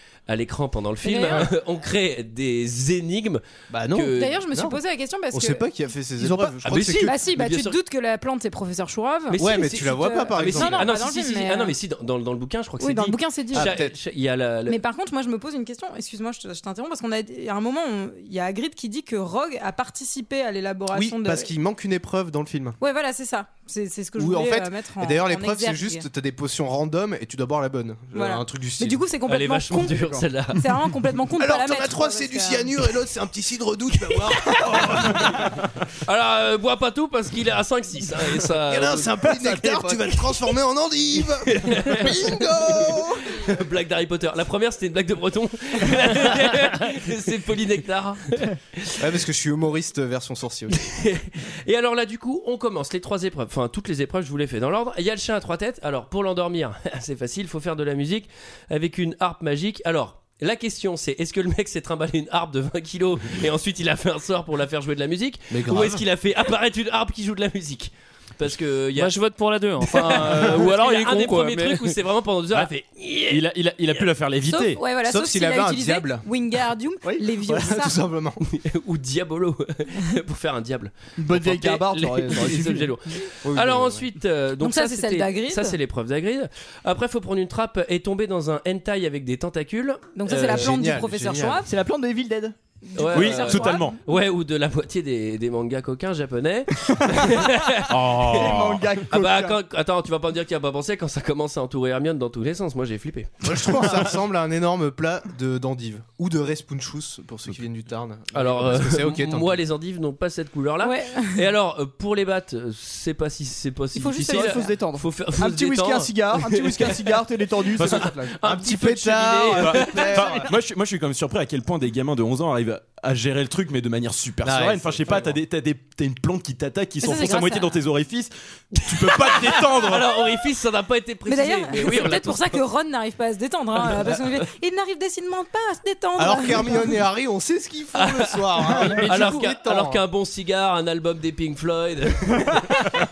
à l'écran pendant le film, D'ailleurs- on crée des énigmes. Bah D'ailleurs, je me suis posé la question parce On que. sait pas qui a fait ces Ils ont épreuves. pas- je Ah, crois mais que si. c'est que- Bah si, bah Mais bien tu te sûr. doutes que la plante c'est professeur Chourave. si, si, tu te- par Ah, mais si. exemple. Ah, Non, non, non, pas dans si, le film, si, si. mais, Ah, non, euh, mais si, dans, dans- dans le bouquin, je crois que Oui, c'est dans le dit. bouquin, c'est dit. Cha- Ah, peut-être. cha- Il y a la. la- Mais par contre, moi je me pose une question, excuse-moi, je, te- je t'interromps, parce qu'on a à un moment, on- il y a Hagrid qui dit que Rogue a participé à Oui, l'élaboration de. parce qu'il manque une épreuve dans le film. Ouais, voilà, c'est ça. C'est c'est ce que je Où voulais en fait, euh, mettre en. et d'ailleurs en l'épreuve c'est exergue. juste t'as des potions random et tu dois boire la bonne. Euh, Voilà. Un truc du Mais style. du coup, c'est complètement Elle est vachement con. dure, celle-là. C'est vraiment complètement con de Alors pas la t'en as mettre, trois quoi, c'est du parce que- euh, cyanure et l'autre c'est un petit cidre doux tu vas voir. Alors, euh, bois pas tout parce qu'il est à 5-6. hein, et ça. Il y en a un, c'est un peu du ça nectar dépend. tu vas le transformer en endive. blague d'Harry Potter. La première, c'était une blague de breton. Bah, c'est polynectar. euh, Ouais parce que je suis humoriste version sorcier aussi. Et alors là, du coup, on commence les trois épreuves. Enfin, toutes les épreuves, je vous les fais dans l'ordre. Il y a le chien à trois têtes. Alors, pour l'endormir, c'est facile, faut faire de la musique avec une harpe magique. Alors. La question c'est est-ce que le mec s'est trimballé une harpe de 20 kilos et ensuite il a fait un sort pour la faire jouer de la musique Mais grave. ou est-ce qu'il a fait apparaître une harpe qui joue de la musique Parce que y a... Moi, je vote pour la 2. Enfin, euh, ou alors il est un con, des quoi, premiers mais- trucs où c'est vraiment pendant deux heures Bah, elle fait Il a, il a- il a pu la faire Sauf, léviter. ouais, voilà, sauf s'il a, utilisé Wingardium, les vieux. simplement. Ou Diabolo, pour faire un diable. Bonne vieille gabarre, t'aurais- t'aurais les suffi. objets lourds. Oui, Alors mais ouais. ensuite, euh, donc, Donc ça, c'est celle c'était- d'Hagrid. Ça, c'est l'épreuve d'Agrid. Après, faut prendre une trappe et tomber dans un hentai avec des tentacules. Euh, Donc ça, c'est la plante du professeur Schwab. C'est la plante de Evil Dead. du Ouais, Oui, euh, totalement. Ouais, ou de la moitié des, des mangas coquins japonais. Oh. Des mangas Ah bah, coquins. quand- attends, tu vas pas me dire qu'il y a pas pensé quand ça commence à entourer Hermione dans tous les sens. Moi, j'ai flippé. Moi, je trouve que ça ressemble à un énorme plat de d'endives ou de respunchus pour ceux qui viennent du Tarn. Alors, Parce que euh, c'est ok, tant moi, pis. les endives n'ont pas cette couleur-là. Et alors, euh, pour les battes, euh, c'est pas si c'est pas si Il faut juste difficile. savoir, faut se détendre. Faut faire- faut Un se petit whisky, un détendre. cigare, un petit whisky, un cigare, t'es détendu, c'est Parce- bon, ça te lâche. Un petit peu de euh, cheminée. Bah, enfin, moi, je, suis- moi, je suis quand même surpris à quel point des gamins de 11 ans arrivent à gérer le truc, mais de manière super Ah ouais, sereine. Enfin, c'est je sais pas, t'as des- t'as des- t'as une plante qui t'attaque, qui Mais ça, c'est s'enfonce grâce à moitié à- dans tes orifices. tu peux pas te détendre. Alors, orifice, ça n'a pas été Mais précisé. d'ailleurs, oui, c'est on l'a peut-être pour tous- ça que Ron n'arrive pas à se détendre. hein, parce qu'on lui fait, il n'arrive décidément pas à se détendre. Alors qu'Hermione et Harry, on sait ce qu'ils font le soir. hein. Mais du alors coup, qu'un étant- alors qu'un bon cigare, un album des Pink Floyd.